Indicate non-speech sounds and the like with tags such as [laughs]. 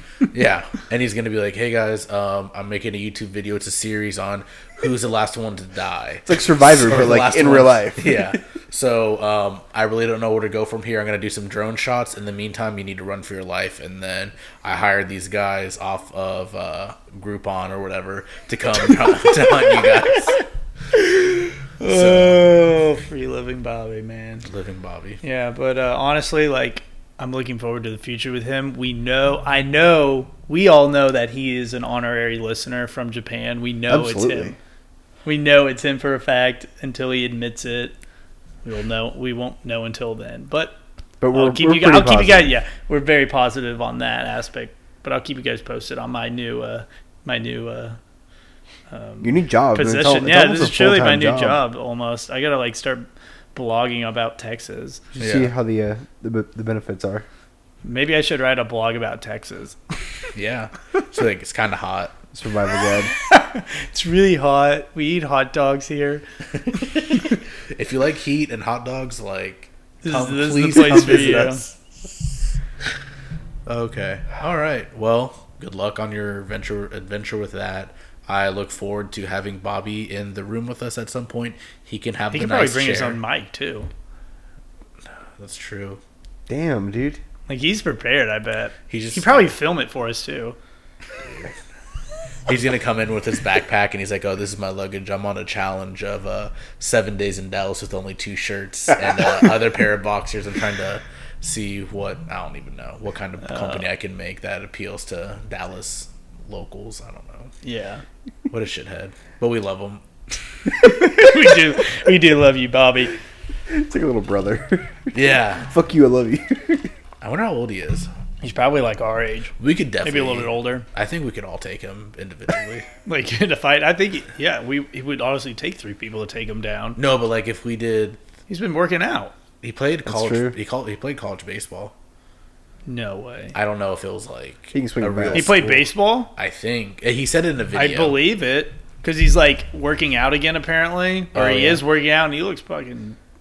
Yeah, and he's gonna be like, "Hey guys, um, I'm making a YouTube video. It's a series on who's the last one to die." It's like Survivor, Or but the like last in one. real life. [laughs] yeah. So um, I really don't know where to go from here. I'm gonna do some drone shots. In the meantime, you need to run for your life. And then I hired these guys off of uh, Groupon or whatever to come [laughs] and hunt- to hunt you guys. Oh, free living Bobby, man. Living Bobby. Yeah, but uh, honestly, like I'm looking forward to the future with him. We know, I know, we all know that he is an honorary listener from Japan. We know it's him. Absolutely. We know it's him for a fact until he admits it. We'll know. We won't know until then. But But we're, I'll keep we're you. pretty Guys, I'll keep you positive. guys. Yeah, we're very positive on that aspect. But I'll keep you guys posted on my new, uh, my new uh, Your new job. man. It's position. al- it's yeah, almost this a is truly my full-time new job. Almost. I gotta like start blogging about Texas. You should See Yeah. how the, uh, the b- the benefits are. Maybe I should write a blog about Texas. Yeah. So like, it's kind of hot. Survival [laughs] guide. It's really hot. We eat hot dogs [laughs] here. If you like heat and hot dogs, like This come, is, this please is the place come for visit you. us. Okay. All right. Well, good luck on your venture adventure with that. I look forward to having Bobby in the room with us at some point. He can have He the can probably nice bring chair. his own mic too. That's true. Damn, dude. Like he's prepared, I bet. He just He'd probably film it for us too. he's gonna come in with his backpack and he's like, "Oh, this is my luggage. I'm on a challenge of uh, seven days in Dallas with only two shirts and uh, other pair of boxers. I'm trying to Uh, see what I don't even know what kind of company I can make that appeals to Dallas locals. I don't know. Yeah. What a shithead. But we love him. [laughs] we do we do love you, Bobby. It's like a little brother. Yeah. [laughs] Fuck you, I love you. [laughs] I wonder how old he is. He's probably like our age, We could definitely maybe a little bit older. I think we could all take him individually. Like [laughs] in a fight, I think yeah, we it would honestly take three people to take him down. no, but like if we did, He's been working out. he played college. true. He called. He played college baseball. No way. I don't know if it was like He can swing a bat. He That's played school. baseball. I think Uh, he said it in a video. I believe it because he's like working out again apparently, or Oh, he yeah. is working out and he looks fucking